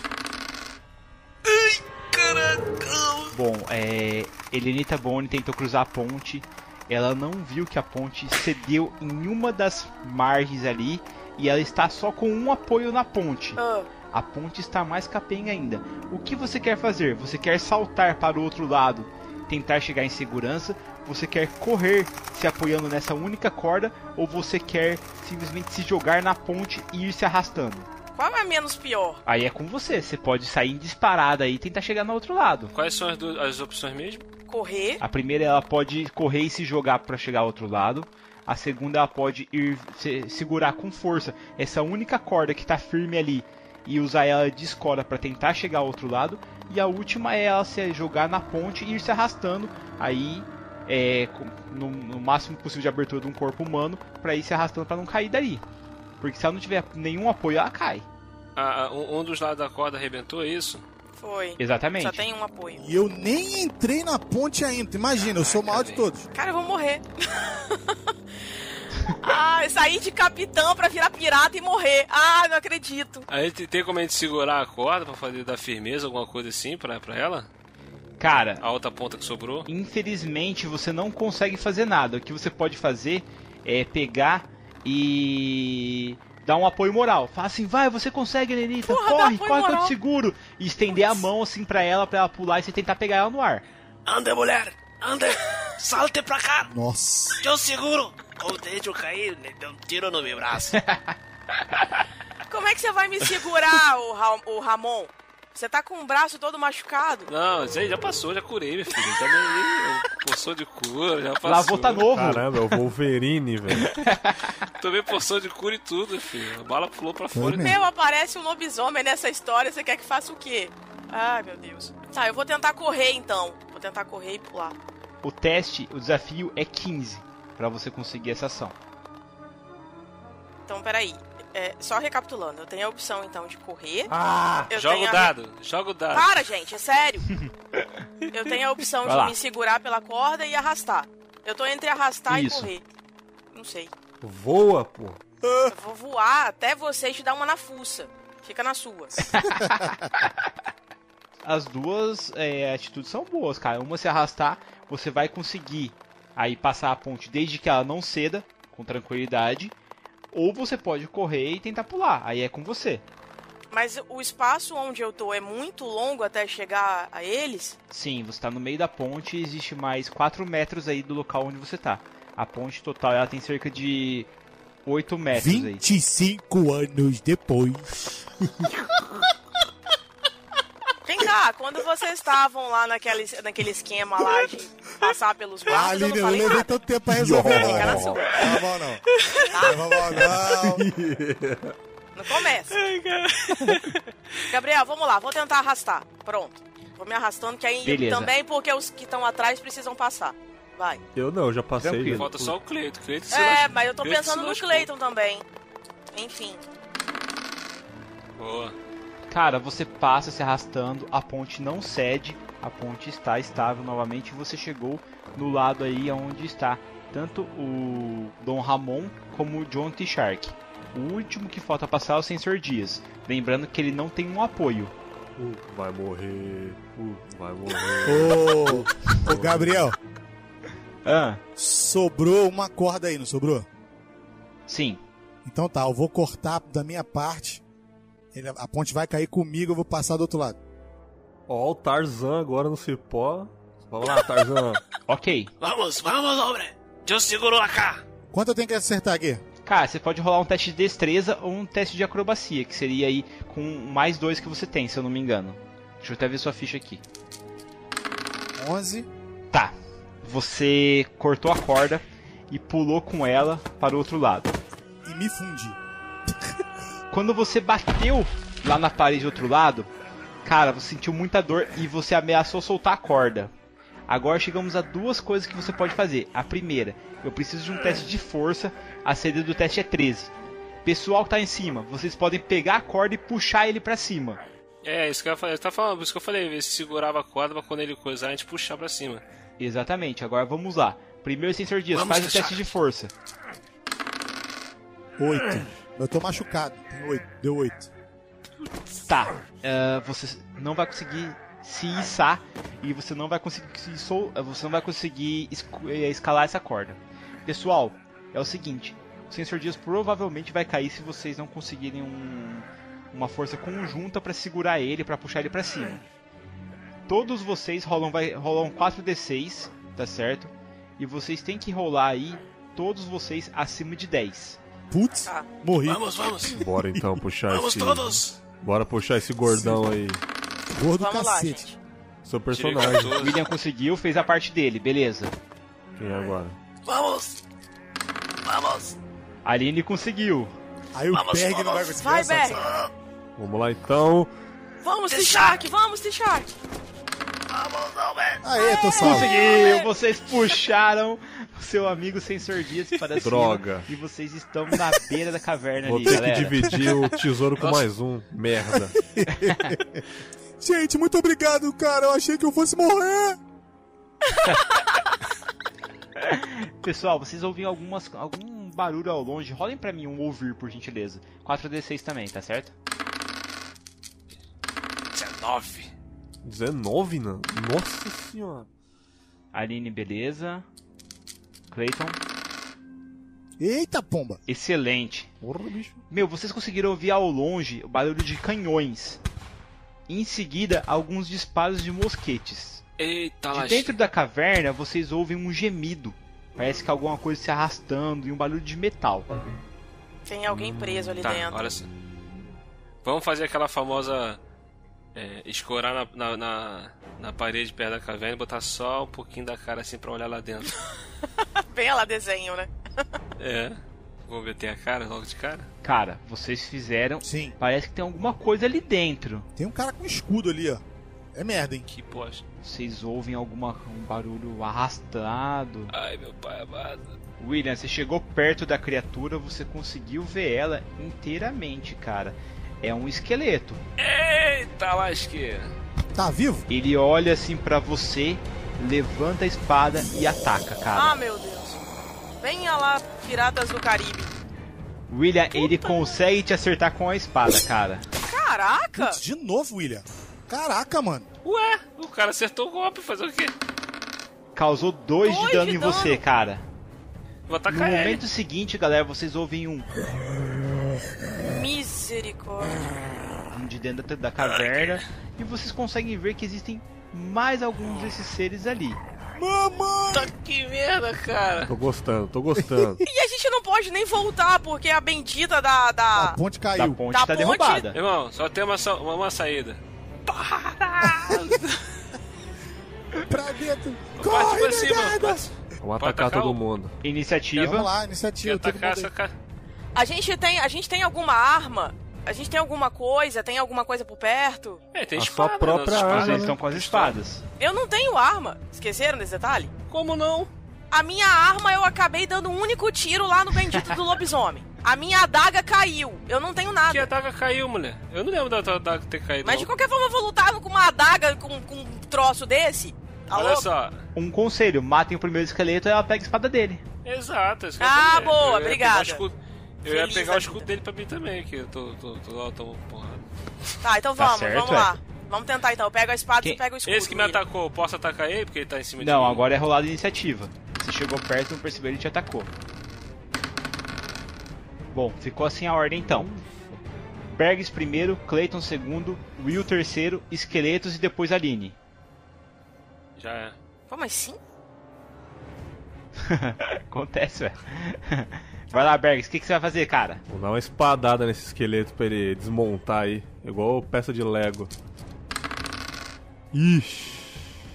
Bom, é, Helenita Boni tentou cruzar a ponte. Ela não viu que a ponte cedeu em uma das margens ali e ela está só com um apoio na ponte. A ponte está mais capenga ainda. O que você quer fazer? Você quer saltar para o outro lado, tentar chegar em segurança? Você quer correr se apoiando nessa única corda? Ou você quer simplesmente se jogar na ponte e ir se arrastando? Qual é menos pior? Aí é com você. Você pode sair disparada e tentar chegar no outro lado. Quais são as, du- as opções mesmo? Correr? A primeira ela pode correr e se jogar para chegar ao outro lado. A segunda ela pode ir se- segurar com força essa única corda que tá firme ali e usar ela de escola para tentar chegar ao outro lado. E a última é ela se jogar na ponte e ir se arrastando aí é, com- no, no máximo possível de abertura de um corpo humano para ir se arrastando para não cair dali. Porque se ela não tiver nenhum apoio, ela cai. Ah, ah, um, um dos lados da corda arrebentou é isso? Foi. Exatamente. Só tem um apoio. E eu nem entrei na ponte ainda. Imagina, eu sou o maior de todos. Cara, eu vou morrer. ah, sair de capitão pra virar pirata e morrer. Ah, não acredito. Aí te- tem como a gente segurar a corda pra fazer dar firmeza, alguma coisa assim pra, pra ela? Cara. A outra ponta que sobrou? Infelizmente você não consegue fazer nada. O que você pode fazer é pegar e dar um apoio moral. Fala assim, vai, você consegue, Lenita, Porra, dá corre, apoio corre que eu moral. te seguro. E estender a mão assim pra ela, pra ela pular e você tentar pegar ela no ar. Anda, mulher! Anda! Salte pra cá! Nossa. Eu seguro! Oh, Ou deixa eu cair, né? deu um tiro no meu braço. Como é que você vai me segurar, o, Ra- o Ramon? Você tá com o braço todo machucado. Não, já, já passou, já curei, meu filho. Tá nem poção de cura, já passou. tá Caramba, é o Wolverine, velho. Tomei poção de cura e tudo, filho. A bala pulou pra fora. Meu, aparece um lobisomem nessa história, você quer que faça o quê? Ai, meu Deus. Tá, eu vou tentar correr então. Vou tentar correr e pular. O teste, o desafio é 15 pra você conseguir essa ação. Então, peraí. É, só recapitulando, eu tenho a opção então de correr. Ah. Eu joga tenho o a- dado, joga o dado. Para, gente, é sério. Eu tenho a opção Vai de lá. me segurar pela corda e arrastar. Eu tô entre arrastar Isso. e correr. Não sei. Voa, pô. Ah. Eu vou voar até vocês te dar uma na fuça. Fica na sua. As duas é, atitudes são boas, cara. Uma se arrastar, você vai conseguir aí passar a ponte desde que ela não ceda, com tranquilidade. Ou você pode correr e tentar pular. Aí é com você. Mas o espaço onde eu tô é muito longo até chegar a eles? Sim, você tá no meio da ponte e existe mais 4 metros aí do local onde você tá. A ponte total ela tem cerca de 8 metros é, aí. 25 anos depois. Vem cá, quando vocês estavam lá naquele, naquele esquema lá de passar pelos Ah, barcos, eu Aline, não eu falei levei nada. tanto tempo pra resolver. Não, Fica na não, não. sua. Não é bom, não. Não é bom, não. Não começa. Gabriel, vamos lá, vou tentar arrastar. Pronto. Vou me arrastando, que aí Beleza. também porque os que estão atrás precisam passar. Vai. Eu não, eu já passei. Tranquilo. já. Falta só o Cleito. Cleito se É, lascou. mas eu tô Cleito se pensando no lascou. Cleiton também. Enfim. Boa. Cara, você passa se arrastando, a ponte não cede, a ponte está estável novamente e você chegou no lado aí onde está tanto o Dom Ramon como o John T. Shark. O último que falta passar é o Sensor Dias, lembrando que ele não tem um apoio. Uh, vai morrer, uh, vai morrer. Ô, ô Gabriel. Ah. Sobrou uma corda aí, não sobrou? Sim. Então tá, eu vou cortar da minha parte. Ele- a ponte vai cair comigo, eu vou passar do outro lado. Ó, o Tarzan agora no cipó. Vamos lá, Tarzan. ok. Vamos, vamos, homem. Eu seguro a cá. Quanto eu tenho que acertar aqui? Cara, você pode rolar um teste de destreza ou um teste de acrobacia, que seria aí com mais dois que você tem, se eu não me engano. Deixa eu até ver sua ficha aqui. 11. Tá. Você cortou a corda e pulou com ela para o outro lado. E me fundi. Quando você bateu lá na parede do outro lado, cara, você sentiu muita dor e você ameaçou soltar a corda. Agora chegamos a duas coisas que você pode fazer. A primeira, eu preciso de um teste de força. A CD do teste é 13. Pessoal que tá em cima, vocês podem pegar a corda e puxar ele pra cima. É, isso que eu falei. Tá falando, isso que eu falei, ele segurava a corda pra quando ele coisar a gente puxar pra cima. Exatamente, agora vamos lá. Primeiro sensor Dias, Vamos faz o fechar. teste de força. 8. Eu tô machucado. Tem oito. Deu 8. Tá, ah, você não vai conseguir se içar e você não vai conseguir se sol- você não vai conseguir esco- eh, escalar essa corda. Pessoal, é o seguinte, o Sensor Dias provavelmente vai cair se vocês não conseguirem um- uma força conjunta pra segurar ele, pra puxar ele pra cima. Todos vocês rolam, vai, rolam 4d6, tá certo? E vocês têm que rolar aí, todos vocês acima de 10. Putz, morri. Vamos, vamos. Bora então puxar Vamos esse. todos. Bora puxar esse gordão aí. Gordo Vamos lá, cacete. Seu Personagem. personagem. William conseguiu, fez a parte dele, beleza. Quem agora? Vamos. Vamos. Aline conseguiu. Aí o Vamos, Berg não vai vamos. conseguir. Vai, essa- Berg. Vamos lá então. Vamos, T-Shark, vamos, T-Shark. Aê, tô salvo. Conseguiu! Vocês puxaram o seu amigo Sensor Dias para cima. Droga. E vocês estão na beira da caverna Vou ali, ter galera. que dividir o tesouro com mais um. Merda. Gente, muito obrigado, cara. Eu achei que eu fosse morrer. Pessoal, vocês ouviram algumas, algum barulho ao longe? Rolem pra mim um ouvir, por gentileza. 4D6 também, tá certo? 19. 19, não? Nossa senhora. Aline, beleza. Clayton. Eita pomba. Excelente. Porra, bicho. Meu, vocês conseguiram ouvir ao longe o barulho de canhões. Em seguida, alguns disparos de mosquetes. Eita, De Tá lá. dentro da caverna, vocês ouvem um gemido. Parece que alguma coisa se arrastando e um barulho de metal. Tem alguém preso ali Tá, dentro. olha só. Vamos fazer aquela famosa. É, escorar na, na, na, na parede perto da caverna e botar só um pouquinho da cara assim pra olhar lá dentro. Bem lá desenho, né? é. Vamos ver, tem a cara logo de cara? Cara, vocês fizeram. Sim. Parece que tem alguma coisa ali dentro. Tem um cara com escudo ali, ó. É merda, hein? Que bosta. Vocês ouvem alguma um barulho arrastado. Ai, meu pai amado. William, você chegou perto da criatura, você conseguiu ver ela inteiramente, cara. É um esqueleto. Eita, lasqueira. Tá vivo? Ele olha assim pra você, levanta a espada e ataca, cara. Ah, meu Deus. Venha lá, Piratas do Caribe. Ah, William, ele consegue te acertar com a espada, cara. Caraca! Putz, de novo, William. Caraca, mano. Ué, o cara acertou o golpe, fazer o quê? Causou dois, Dois de dano de em você, dano. cara. Vou No atacar ele. momento seguinte, galera, vocês ouvem um Misericórdia. um de dentro da, da caverna e vocês conseguem ver que existem mais alguns desses seres ali. Mamãe! Tá que merda, cara. Tô gostando, tô gostando. E a gente não pode nem voltar, porque a bendita da. da... ponte caiu. Da ponte Da tá ponte- derrubada. Irmão, só tem uma, sa- uma, uma saída. Então, Pra dentro. Parte Corre, pra cima. negada. Vamos Pode atacar atacar todo o- mundo. Iniciativa. Então, Vamos lá, iniciativa. Quer todo atacar mundo tá essa aí. cara? A gente tem. A gente tem alguma arma? A gente tem alguma coisa? Tem alguma coisa por perto? É, tem A espada. sua própria nossa arma, espada. né? Vocês estão com as espadas. Eu não tenho arma. Esqueceram desse detalhe? Como não? A minha arma eu acabei dando um único tiro lá no bendito do lobisomem. A minha adaga caiu. Eu não tenho nada. Que adaga caiu, mulher? Eu não lembro da tua adaga ter caído. Mas não. de qualquer forma, eu vou lutar com uma adaga, com, com um troço desse. Tá Olha louco? só. Um conselho: matem o primeiro esqueleto e ela pega a espada dele. Exato. isso que Ah, eu falei. boa, Eu ia pegar obrigada. o escudo- Eu ia Feliz pegar da o escudo dele pra mim também, que eu tô, tô, tô, ó, tô porrada. Tá, então Tá vamos, certo, vamos é. lá. Vamos tentar então. Eu pego a espada e pego o escudo. Esse que me atacou, posso atacar ele? Porque ele tá em cima de mim. Não, agora é rolada a iniciativa. Você chegou perto, não percebeu, ele te atacou. Bom, ficou assim a ordem então. Bergs primeiro, Clayton segundo, Will terceiro, Esqueletos e depois Aline. Já é. Pô, mas sim? Acontece, velho. Vai lá, Bergs, o que, que você vai fazer, cara? Vou dar uma espadada nesse esqueleto pra ele desmontar aí, igual peça de Lego. Ixi,